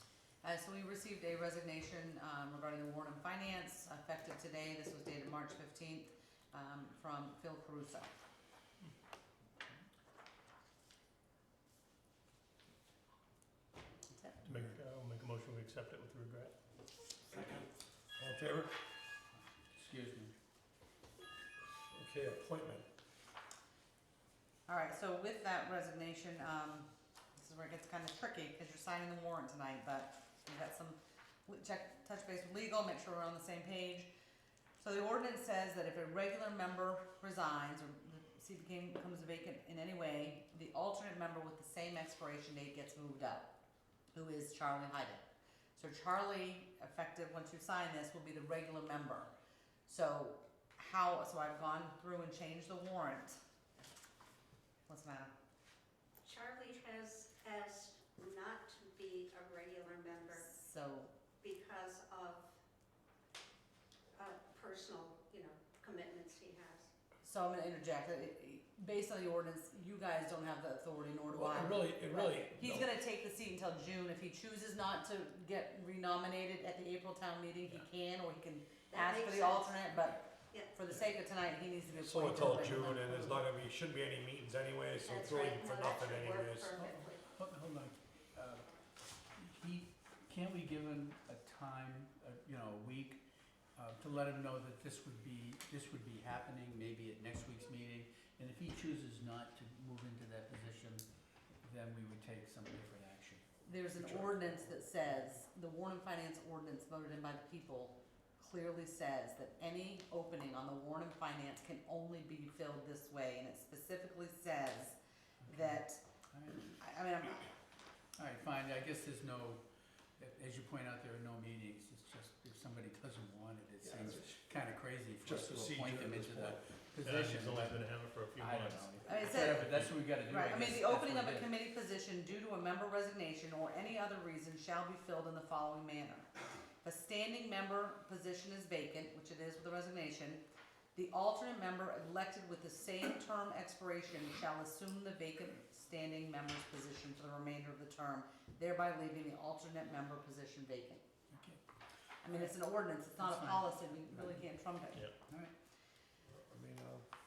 Uh, so we received a resignation, um, regarding the Warren Finance, effective today, this was dated March fifteenth, um, from Phil Caruso. That's it. Make, uh, I'll make a motion, we accept it with regret. All in favor? Excuse me. Okay, appointment. All right, so with that resignation, um, this is where it gets kind of tricky, because you're signing the warrant tonight, but we've got some, we check, touch base with legal, make sure we're on the same page. So the ordinance says that if a regular member resigns, or the seat became, becomes vacant in any way, the alternate member with the same expiration date gets moved up, who is Charlie Hyden. So Charlie, effective, once you sign this, will be the regular member. So how, so I've gone through and changed the warrant. What's the matter? Charlie has asked not to be a regular member So, because of uh, personal, you know, commitments he has. so I'm gonna interject, It- it- based on the ordinance, you guys don't have the authority nor do Well, I. it really, it really. He's no. gonna take the seat until June, if he chooses not to get renominated at the April town meeting, he can, or he can ask for That makes the sense. alternate, but Yeah, for the sake of tonight, he needs to be So appointed. until right now. June, and there's not gonna be, shouldn't be any meetings anyway, so that's it's right. really for No, that nothing should work anyways. perfectly. Hold, hold on. Uh, He, can't we give him a time, uh, you know, a week, uh, to let him know that this would be, this would be happening, maybe at next week's meeting? And if he chooses not to move into that position, then we would take some different action. There's an ordinance that says, the Warren Finance ordinance voted in by the people clearly says that any opening on the Warren Finance can only be filled this way, and it specifically says that All right, I I mean, I'm- all right, fine, I guess there's no, as you point out, there are no meetings, it's just if somebody doesn't want it, it Yeah, seems kind of crazy for Just us to procedure appoint them at this into that And position. He's only been having it for a few I don't months. I know. mean, it said- Whatever, that's what we gotta do. right, I mean, guess. the That's opening what of a it is. committee position due to a member resignation or any other reason shall be filled in the following manner. If a standing member position is vacant, which it is with the resignation, the alternate member elected with the same term expiration shall assume the vacant standing member's position for the remainder of the term, thereby leaving the alternate member position vacant. Okay, I mean, it's an ordinance, it's not That's a fine. policy, we really can't trump it. Yeah. all right, I mean, uh,